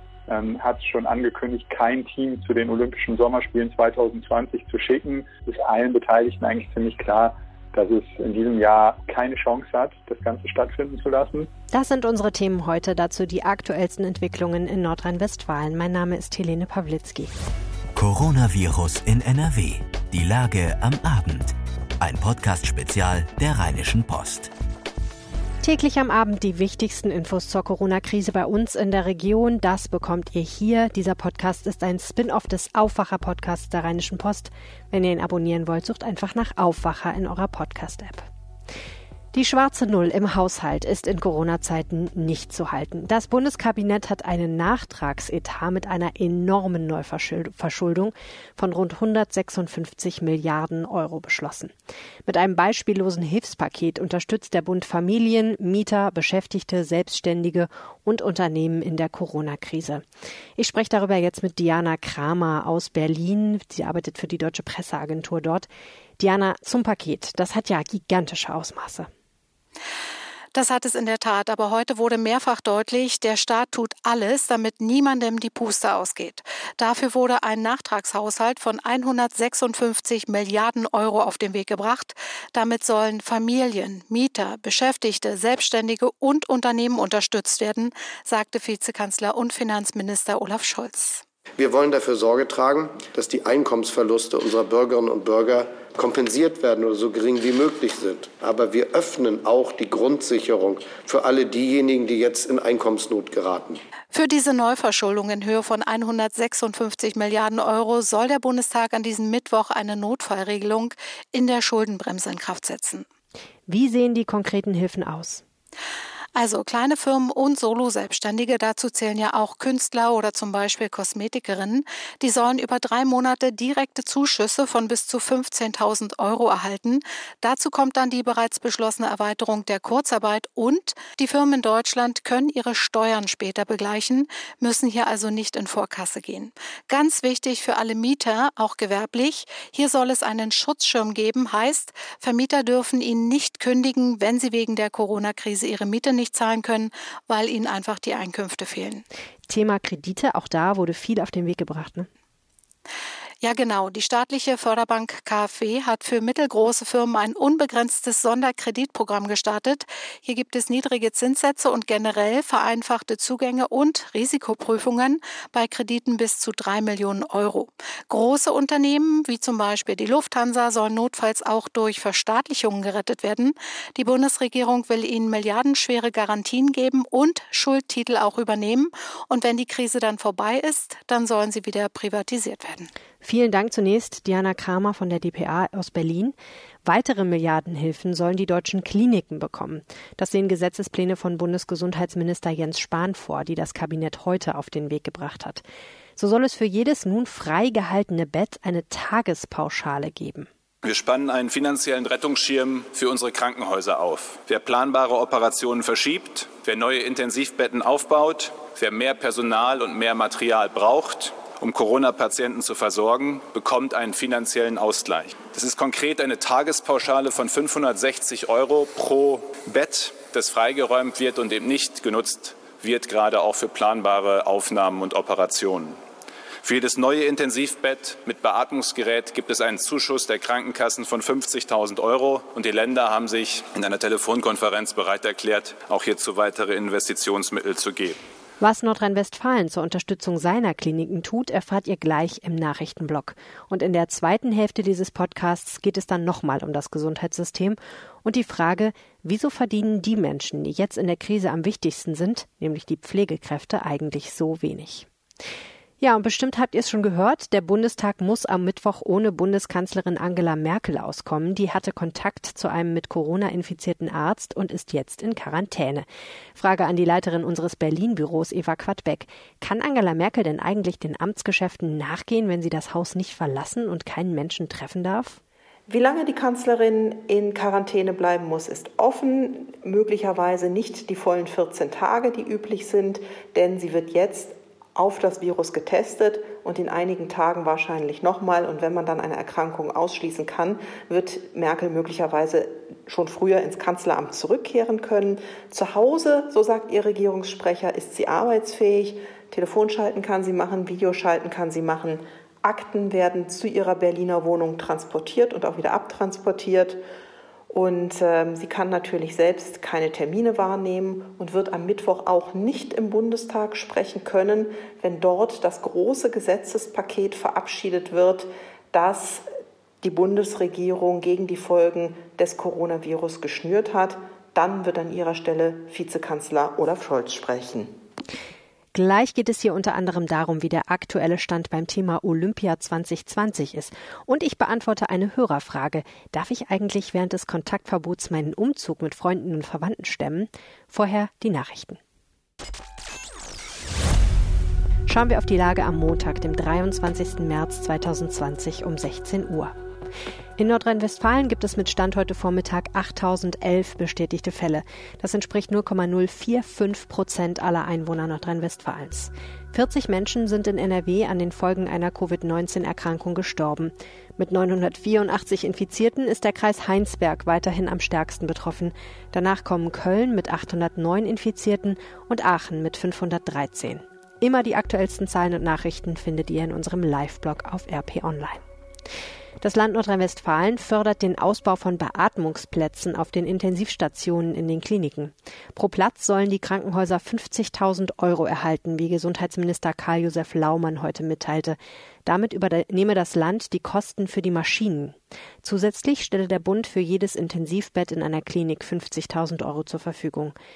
ähm, hat schon angekündigt, kein Team zu den Olympischen Sommerspielen 2020 zu schicken. Ist allen Beteiligten eigentlich ziemlich klar, dass es in diesem Jahr keine Chance hat, das Ganze stattfinden zu lassen. Das sind unsere Themen heute, dazu die aktuellsten Entwicklungen in Nordrhein-Westfalen. Mein Name ist Helene Pawlitzki. Coronavirus in NRW. Die Lage am Abend. Ein Podcast-Spezial der Rheinischen Post. Täglich am Abend die wichtigsten Infos zur Corona-Krise bei uns in der Region. Das bekommt ihr hier. Dieser Podcast ist ein Spin-off des Aufwacher-Podcasts der Rheinischen Post. Wenn ihr ihn abonnieren wollt, sucht einfach nach Aufwacher in eurer Podcast-App. Die schwarze Null im Haushalt ist in Corona-Zeiten nicht zu halten. Das Bundeskabinett hat einen Nachtragsetat mit einer enormen Neuverschuldung von rund 156 Milliarden Euro beschlossen. Mit einem beispiellosen Hilfspaket unterstützt der Bund Familien, Mieter, Beschäftigte, Selbstständige und Unternehmen in der Corona-Krise. Ich spreche darüber jetzt mit Diana Kramer aus Berlin. Sie arbeitet für die Deutsche Presseagentur dort. Diana, zum Paket. Das hat ja gigantische Ausmaße. Das hat es in der Tat, aber heute wurde mehrfach deutlich, der Staat tut alles, damit niemandem die Puste ausgeht. Dafür wurde ein Nachtragshaushalt von 156 Milliarden Euro auf den Weg gebracht. Damit sollen Familien, Mieter, Beschäftigte, Selbstständige und Unternehmen unterstützt werden, sagte Vizekanzler und Finanzminister Olaf Scholz. Wir wollen dafür Sorge tragen, dass die Einkommensverluste unserer Bürgerinnen und Bürger kompensiert werden oder so gering wie möglich sind. Aber wir öffnen auch die Grundsicherung für alle diejenigen, die jetzt in Einkommensnot geraten. Für diese Neuverschuldung in Höhe von 156 Milliarden Euro soll der Bundestag an diesem Mittwoch eine Notfallregelung in der Schuldenbremse in Kraft setzen. Wie sehen die konkreten Hilfen aus? Also kleine Firmen und Solo-Selbstständige, dazu zählen ja auch Künstler oder zum Beispiel Kosmetikerinnen, die sollen über drei Monate direkte Zuschüsse von bis zu 15.000 Euro erhalten. Dazu kommt dann die bereits beschlossene Erweiterung der Kurzarbeit und die Firmen in Deutschland können ihre Steuern später begleichen, müssen hier also nicht in Vorkasse gehen. Ganz wichtig für alle Mieter, auch gewerblich, hier soll es einen Schutzschirm geben, heißt, Vermieter dürfen ihn nicht kündigen, wenn sie wegen der Corona-Krise ihre Miete nicht nicht zahlen können, weil ihnen einfach die Einkünfte fehlen. Thema Kredite, auch da wurde viel auf den Weg gebracht. Ne? Ja, genau. Die staatliche Förderbank KfW hat für mittelgroße Firmen ein unbegrenztes Sonderkreditprogramm gestartet. Hier gibt es niedrige Zinssätze und generell vereinfachte Zugänge und Risikoprüfungen bei Krediten bis zu drei Millionen Euro. Große Unternehmen, wie zum Beispiel die Lufthansa, sollen notfalls auch durch Verstaatlichungen gerettet werden. Die Bundesregierung will ihnen milliardenschwere Garantien geben und Schuldtitel auch übernehmen. Und wenn die Krise dann vorbei ist, dann sollen sie wieder privatisiert werden. Vielen Dank zunächst Diana Kramer von der DPA aus Berlin. Weitere Milliardenhilfen sollen die deutschen Kliniken bekommen. Das sehen Gesetzespläne von Bundesgesundheitsminister Jens Spahn vor, die das Kabinett heute auf den Weg gebracht hat. So soll es für jedes nun freigehaltene Bett eine Tagespauschale geben. Wir spannen einen finanziellen Rettungsschirm für unsere Krankenhäuser auf. Wer planbare Operationen verschiebt, wer neue Intensivbetten aufbaut, wer mehr Personal und mehr Material braucht, um Corona-Patienten zu versorgen, bekommt einen finanziellen Ausgleich. Das ist konkret eine Tagespauschale von 560 Euro pro Bett, das freigeräumt wird und eben nicht genutzt wird, gerade auch für planbare Aufnahmen und Operationen. Für jedes neue Intensivbett mit Beatmungsgerät gibt es einen Zuschuss der Krankenkassen von 50.000 Euro und die Länder haben sich in einer Telefonkonferenz bereit erklärt, auch hierzu weitere Investitionsmittel zu geben. Was Nordrhein-Westfalen zur Unterstützung seiner Kliniken tut, erfahrt ihr gleich im Nachrichtenblock. Und in der zweiten Hälfte dieses Podcasts geht es dann nochmal um das Gesundheitssystem und die Frage, wieso verdienen die Menschen, die jetzt in der Krise am wichtigsten sind, nämlich die Pflegekräfte, eigentlich so wenig. Ja, und bestimmt habt ihr es schon gehört, der Bundestag muss am Mittwoch ohne Bundeskanzlerin Angela Merkel auskommen. Die hatte Kontakt zu einem mit Corona infizierten Arzt und ist jetzt in Quarantäne. Frage an die Leiterin unseres Berlin-Büros, Eva Quadbeck. Kann Angela Merkel denn eigentlich den Amtsgeschäften nachgehen, wenn sie das Haus nicht verlassen und keinen Menschen treffen darf? Wie lange die Kanzlerin in Quarantäne bleiben muss, ist offen. Möglicherweise nicht die vollen 14 Tage, die üblich sind, denn sie wird jetzt auf das Virus getestet und in einigen Tagen wahrscheinlich nochmal. Und wenn man dann eine Erkrankung ausschließen kann, wird Merkel möglicherweise schon früher ins Kanzleramt zurückkehren können. Zu Hause, so sagt ihr Regierungssprecher, ist sie arbeitsfähig. Telefonschalten kann sie machen, Videoschalten kann sie machen. Akten werden zu ihrer Berliner Wohnung transportiert und auch wieder abtransportiert. Und ähm, sie kann natürlich selbst keine Termine wahrnehmen und wird am Mittwoch auch nicht im Bundestag sprechen können, wenn dort das große Gesetzespaket verabschiedet wird, das die Bundesregierung gegen die Folgen des Coronavirus geschnürt hat. Dann wird an ihrer Stelle Vizekanzler Olaf Scholz sprechen. Gleich geht es hier unter anderem darum, wie der aktuelle Stand beim Thema Olympia 2020 ist. Und ich beantworte eine Hörerfrage. Darf ich eigentlich während des Kontaktverbots meinen Umzug mit Freunden und Verwandten stemmen? Vorher die Nachrichten. Schauen wir auf die Lage am Montag, dem 23. März 2020 um 16 Uhr. In Nordrhein-Westfalen gibt es mit Stand heute Vormittag 8011 bestätigte Fälle. Das entspricht 0,045 Prozent aller Einwohner Nordrhein-Westfalens. 40 Menschen sind in NRW an den Folgen einer Covid-19-Erkrankung gestorben. Mit 984 Infizierten ist der Kreis Heinsberg weiterhin am stärksten betroffen. Danach kommen Köln mit 809 Infizierten und Aachen mit 513. Immer die aktuellsten Zahlen und Nachrichten findet ihr in unserem Live-Blog auf RP Online. Das Land Nordrhein-Westfalen fördert den Ausbau von Beatmungsplätzen auf den Intensivstationen in den Kliniken. Pro Platz sollen die Krankenhäuser 50.000 Euro erhalten, wie Gesundheitsminister Karl-Josef Laumann heute mitteilte. Damit übernehme das Land die Kosten für die Maschinen. Zusätzlich stelle der Bund für jedes Intensivbett in einer Klinik 50.000 Euro zur Verfügung.